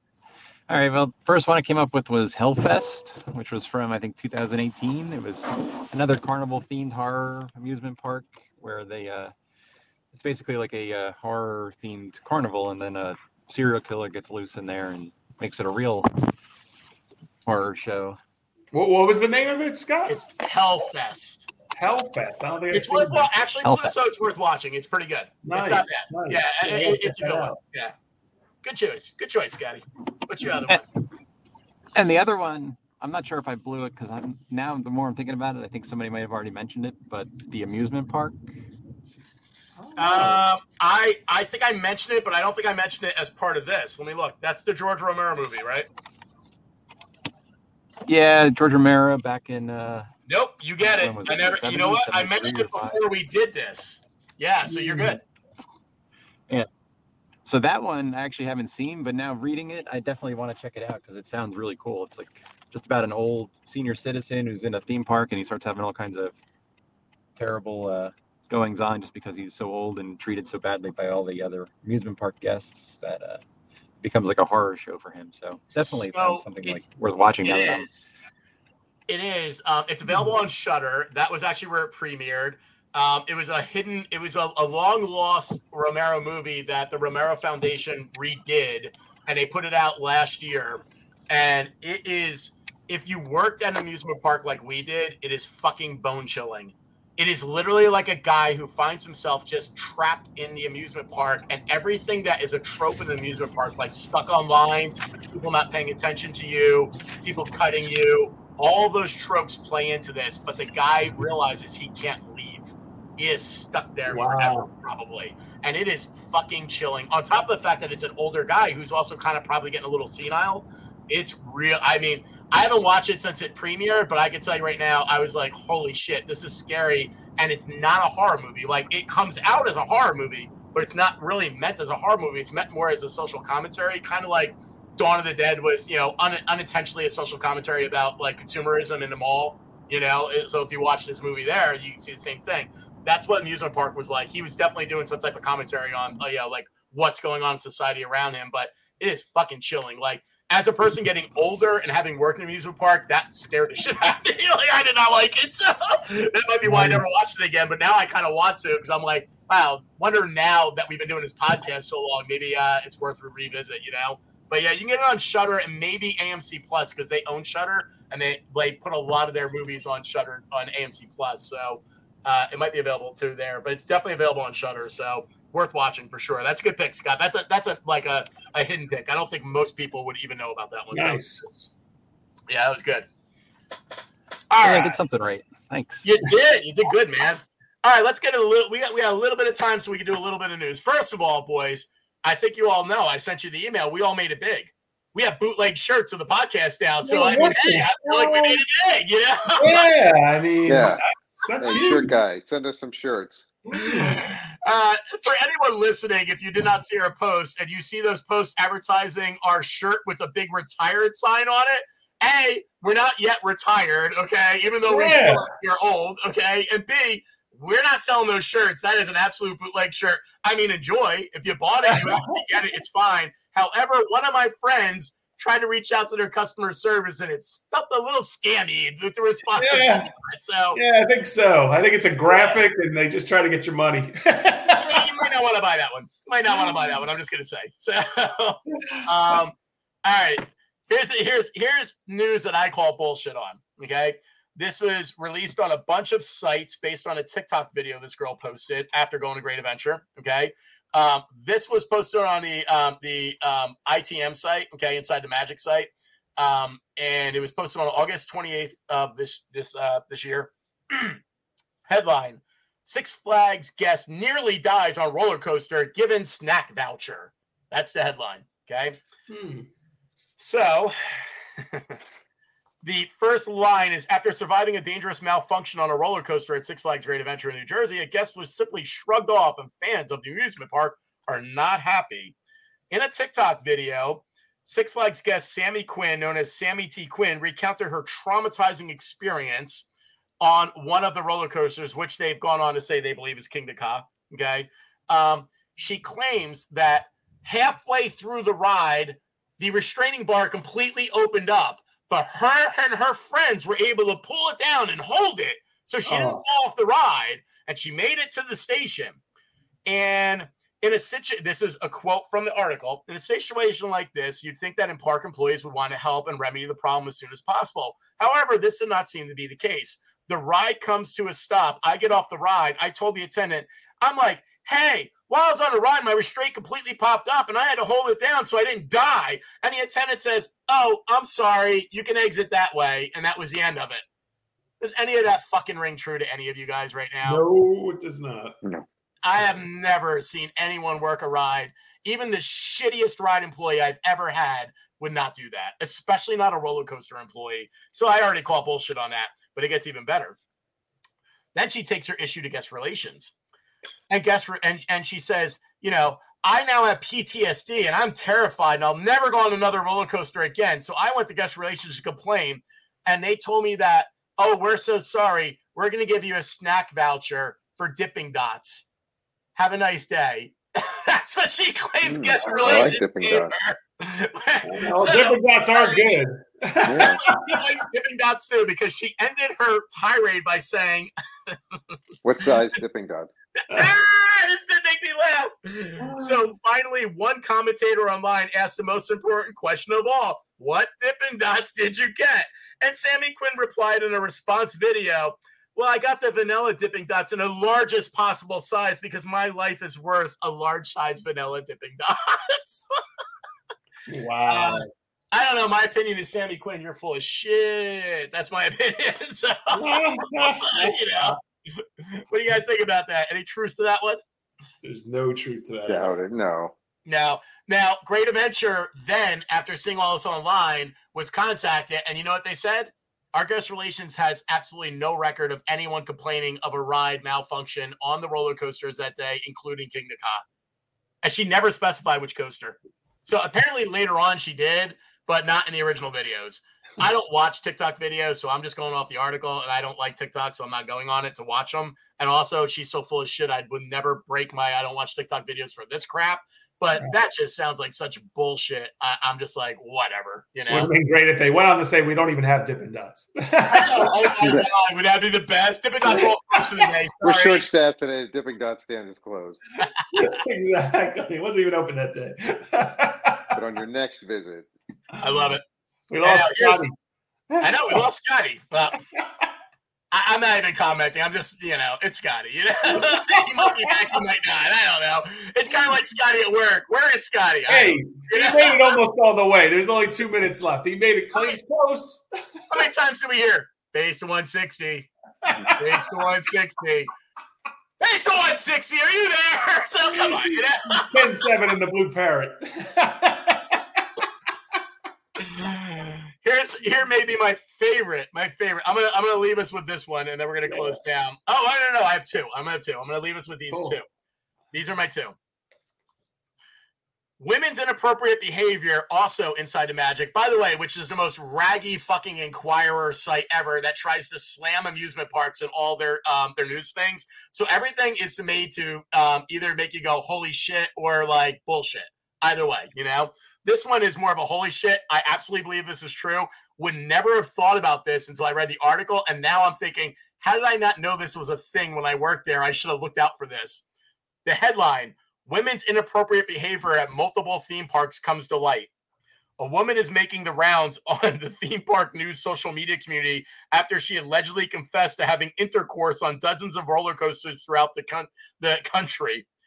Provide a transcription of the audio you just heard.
All right. Well, first one I came up with was Hellfest, which was from I think 2018. It was another carnival themed horror amusement park where they uh, it's basically like a uh, horror themed carnival, and then a serial killer gets loose in there and makes it a real horror show. What, what was the name of it, Scott? It's Hellfest. Hellfest. I don't think It's worth that. actually. Hellfest. So it's worth watching. It's pretty good. Nice, It's not bad. nice. Yeah, Yeah, it- it- it's a good one. Yeah, good choice. Good choice, Scotty. What's your other one? And the other one, I'm not sure if I blew it because I'm now the more I'm thinking about it, I think somebody might have already mentioned it, but the amusement park. Um, I I think I mentioned it, but I don't think I mentioned it as part of this. Let me look. That's the George Romero movie, right? Yeah, George Romero back in uh Nope, you get it. I never. You know what? I mentioned it 73 or before we did this. Yeah, so you're good. So that one I actually haven't seen, but now reading it, I definitely want to check it out because it sounds really cool. It's like just about an old senior citizen who's in a theme park and he starts having all kinds of terrible uh, goings on just because he's so old and treated so badly by all the other amusement park guests that uh, becomes like a horror show for him. So definitely So something like worth watching. now is. It is. Um, it's available on Shudder. That was actually where it premiered. Um, it was a hidden. It was a, a long lost Romero movie that the Romero Foundation redid, and they put it out last year. And it is. If you worked at an amusement park like we did, it is fucking bone chilling. It is literally like a guy who finds himself just trapped in the amusement park, and everything that is a trope in the amusement park, like stuck on lines, people not paying attention to you, people cutting you, all those tropes play into this, but the guy realizes he can't leave. He is stuck there Wow. forever, probably. And it is fucking chilling. On top of the fact that it's an older guy who's also kind of probably getting a little senile, it's real. I mean, I haven't watched it since it premiered, but I can tell you right now, I was like, holy shit, this is scary. And it's not a horror movie. Like, it comes out as a horror movie, but it's not really meant as a horror movie. It's meant more as a social commentary, kind of like Dawn of the Dead was, you know, un- unintentionally a social commentary about like consumerism in the mall. You know, so if you watch this movie there, you can see the same thing. That's what amusement park was like. He was definitely doing some type of commentary on, uh, you know, like what's going on in society around him. But it is fucking chilling. Like as a person getting older and having worked in amusement park, that scared the shit out of me. Like I did not like it. So that might be why I never watched it again. But now I kind of want to because I'm like, wow, wonder now that we've been doing this podcast so long, maybe uh, it's worth a revisit. You know. But yeah, you can get it on Shudder and maybe AMC Plus because they own Shudder and they they put a lot of their movies on Shudder on AMC Plus. So uh, it might be available too there, but it's definitely available on Shudder. So worth watching for sure. That's a good pick, Scott. That's a that's a like a, a hidden pick. I don't think most people would even know about that one. So, Nice. yeah, that was good. All Yeah, I did something right. Thanks. You did. You did good, man. All right, let's get a little. We got we got a little bit of time, so we can do a little bit of news. First of all, boys, I think you all know. I sent you the email. We all made it big. We have bootleg shirts of the podcast down. So Yeah, I mean, hey, I feel like we made it big. You know. Yeah, I mean, Yeah. That's, that's Hey, huge. shirt guy, send us some shirts. Uh, for anyone listening, if you did not see our post and you see those posts advertising our shirt with a big retired sign on it, A, we're not yet retired, okay, even though we Yeah. feel like we're old, okay, and B, we're not selling those shirts. That is an absolute bootleg shirt. I mean, enjoy. If you bought it, you actually get it, it's fine. However, one of my friends tried to reach out to their customer service and it's felt a little scammy with the response. Yeah. So Yeah, I think so. I think it's a graphic, and they just try to get your money. You might not want to buy that one. You might not want to buy that one. I'm just gonna say. So, um, all right. Here's here's here's news that I call bullshit on. Okay, this was released on a bunch of sites based on a TikTok video this girl posted after going to Great Adventure. Okay, um, this was posted on the um, the um, ITM site. Okay, inside the Magic site, um, and it was posted on August 28th of this this uh, this year. Headline: Six Flags guest nearly dies on roller coaster given snack voucher. That's the headline. Okay. Hmm. So the first line is after surviving a dangerous malfunction on a roller coaster at Six Flags Great Adventure in New Jersey, a guest was simply shrugged off, and fans of the amusement park are not happy. In a TikTok video, Six Flags guest Sammy Quinn, known as Sammy T. Quinn, recounted her traumatizing experience on one of the roller coasters, which they've gone on to say they believe is Kingda Ka. Okay. Um, she claims that halfway through the ride, the restraining bar completely opened up, but her and her friends were able to pull it down and hold it so she didn't Oh. fall off the ride and she made it to the station. And in a situation, this is a quote from the article. In a situation like this, you'd think that in park employees would want to help and remedy the problem as soon as possible. However, this did not seem to be the case. The ride comes to a stop. I get off the ride. I told the attendant, I'm like, hey, while I was on the ride, my restraint completely popped up and I had to hold it down so I didn't die. And the attendant says, oh, I'm sorry. You can exit that way. And that was the end of it. Does any of that fucking ring true to any of you guys right now? No, it does not. No. I have never seen anyone work a ride. Even the shittiest ride employee I've ever had would not do that, especially not a roller coaster employee. So I already call bullshit on that, but it gets even better. Then she takes her issue to guest relations. And guest re- and, and she says, you know, I now have PTSD and I'm terrified and I'll never go on another roller coaster again. So I went to guest relations to complain. And they told me that, oh, we're so sorry. We're going to give you a snack voucher for dipping dots. Have a nice day. That's what she claims Mm, guest I like relations Dippin' gave Dots. her. Well, So- different dots are good. Yeah. she likes dipping dots too because she ended her tirade by saying, What size dipping dot? ah, this did make me laugh. So finally, one commentator online asked the most important question of all What dipping dots did you get? And Sammy Quinn replied in a response video Well, I got the vanilla dipping dots in the largest possible size because my life is worth a large size vanilla dipping dots. Wow. I don't know. My opinion is Sammy Quinn, you're full of shit. That's my opinion. So, you know, what do you guys think about that? Any truth to that one? There's no truth to that. Doubt it. No. Now, now, Great Adventure then, after seeing all this online, was contacted, and you know what they said? Our guest relations has absolutely no record of anyone complaining of a ride malfunction on the roller coasters that day, including Kingda Ka. And she never specified which coaster. So apparently later on she did, but not in the original videos. I don't watch TikTok videos, so I'm just going off the article, and I don't like TikTok, so I'm not going on it to watch them. And also, she's so full of shit. I would never break my I don't watch TikTok videos for this crap. But that just sounds like such bullshit. I, I'm just like, whatever, you know. Would have been great if they went on to say we don't even have Dippin' Dots. oh my god, would that be the best? Dippin' Dots won't close for the day. We're short staffed today. The dipping dot stand is closed. exactly. It wasn't even open that day. But on your next visit, I love it. We lost Yeah, Scotty. I know we lost Scotty. Well, I, I'm not even commenting. I'm just, you know, it's Scotty. You know, he might be back, he might not. I don't know. It's kind of like Scotty at work. Where is Scotty? Hey, he know? made it almost all the way. There's only two minutes left. He made it close. close. How many times did we hear? Base to 160. Base to 160. Base to 160. Are you there? So come on, you know. 10 7 in the blue parrot. Here's here may be my favorite. My favorite. I'm gonna I'm gonna leave us with this one, and then we're gonna close down. Oh, I don't know. I have two. I'm gonna have two. I'm gonna leave us with these Cool. two. These are my two. Women's inappropriate behavior also inside of Magic, by the way, which is the most raggy fucking Inquirer site ever that tries to slam amusement parks and all their um, their news things. So everything is made to um, either make you go holy shit or like bullshit. Either way, you know. This one is more of a holy shit. I absolutely believe this is true. Would never have thought about this until I read the article, and now I'm thinking, how did I not know this was a thing when I worked there? I should have looked out for this. The headline Women's inappropriate behavior at multiple theme parks comes to light. A woman is making the rounds on the theme park news social media community after she allegedly confessed to having intercourse on dozens of roller coasters throughout the, con- the country.